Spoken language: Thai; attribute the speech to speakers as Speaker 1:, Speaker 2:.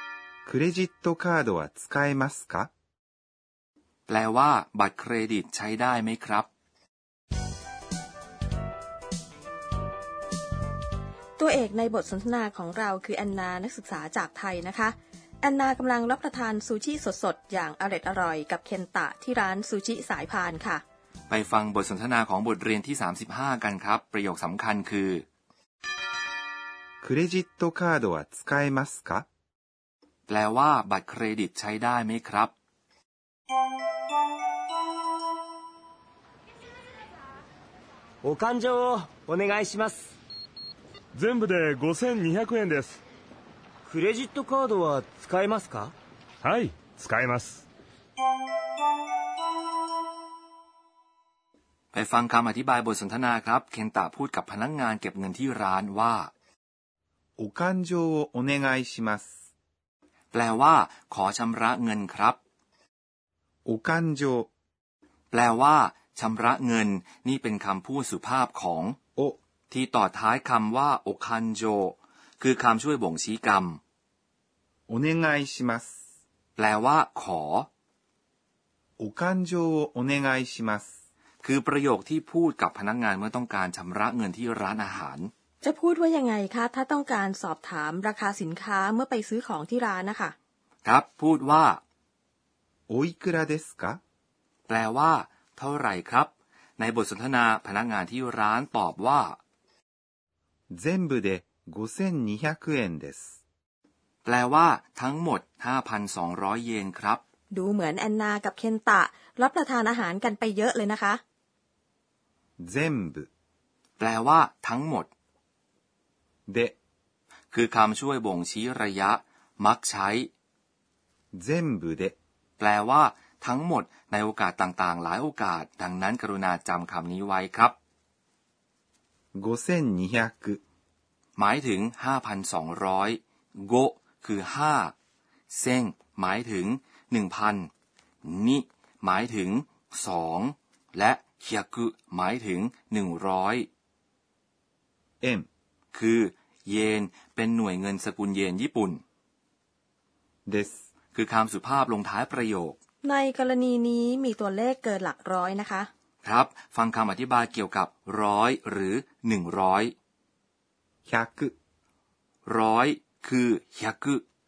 Speaker 1: クレジットカードは使えますか
Speaker 2: แปลว่า บัตรเครดิตใช้ได้ไหมครับ
Speaker 3: ตัวเอกในบทสนทนาของเราคือแอนนานักศึกษาจากไทยนะคะ แอนนากำลังรับประทานซูชิสดๆ อย่างอร่อยอร่อยๆกับเคนตะที่ร้านซูชิสายพานค่ะ
Speaker 2: ไปฟังบทสนทนาของบทเรียนที่ 35 กันครับ ประโยคสำคัญคือ
Speaker 1: クレジットカードは使えますか
Speaker 2: แปลว่า บัตรเครดิตใช้ได้ไหมครับ
Speaker 4: お勘定をお願いします
Speaker 5: 全部で5200円です
Speaker 4: クレジットカードは使えますか
Speaker 5: はい使えます
Speaker 2: ไปฟังคำอธิบายบทสนทนาครับ เคนตะพูดกับพนักงงานเก็บเงินที่ร้านว่า
Speaker 1: お勘定をお願いします。
Speaker 2: แปลว่า ขอชำระเงินครับ
Speaker 1: お勘定
Speaker 2: แปลว่าชำระเงิน นี่เป็นคำพูดสุภาพของ
Speaker 1: を
Speaker 2: ที่ต่อท้ายคำว่าโอคันโจ คือคำช่วยบ่งชี้กรรม
Speaker 1: お願いします。
Speaker 2: แปลว่า ขอ
Speaker 1: お勘定をお願いします。
Speaker 2: คือประโยคที่พูดกับพนักงานเมื่อต้องการชำระเงินที่ร้านอาหาร
Speaker 3: จะพูดว่ายังไงคะถ้าต้องการสอบถามราคาสินค้าเมื่อไปซื้อของที่ร้านนะคะ
Speaker 2: ครับ พูดว่า
Speaker 1: おいくらですか
Speaker 2: แปลว่า เท่าไหร่ครับ ในบทสนทนาพนักงานที่ร้านตอบว่า
Speaker 1: 全部で5200円です。
Speaker 2: แปลว่า ทั้งหมด 5,200 เยนครับ
Speaker 3: ดูเหมือนแอนนากับเคนตะ รับประทานอาหารกันไปเยอะเลยนะคะ
Speaker 1: 全部
Speaker 2: แปลว่า ทั้งหมด
Speaker 1: で
Speaker 2: คือคำช่วยบ่งชี้ระยะ มักใช้
Speaker 1: 全部で
Speaker 2: แปลว่า ทั้งหมด ในโอกาสต่างๆ หลายโอกาส ดังนั้นกรุณาจำคำนี้ไว้ครับ
Speaker 1: 5200
Speaker 2: หมายถึง 5,200 โกะคือ 5 เซงหมายถึง 1,000 นิหมายถึง 2 และเฮียกุหมายถึง 100
Speaker 1: 円
Speaker 2: คือ เยน เป็นหน่วยเงินสกุลเยนญี่ปุ่น
Speaker 1: です。
Speaker 2: คือคำสุภาพลงท้ายประโยค
Speaker 3: ในกรณีนี้มีตัวเลขเกินหลักร้อยนะคะ
Speaker 2: ครับ ฟังคำอธิบายเกี่ยวกับร้อยหรือ 100
Speaker 1: 100
Speaker 2: ร้อยคือเฮียกุ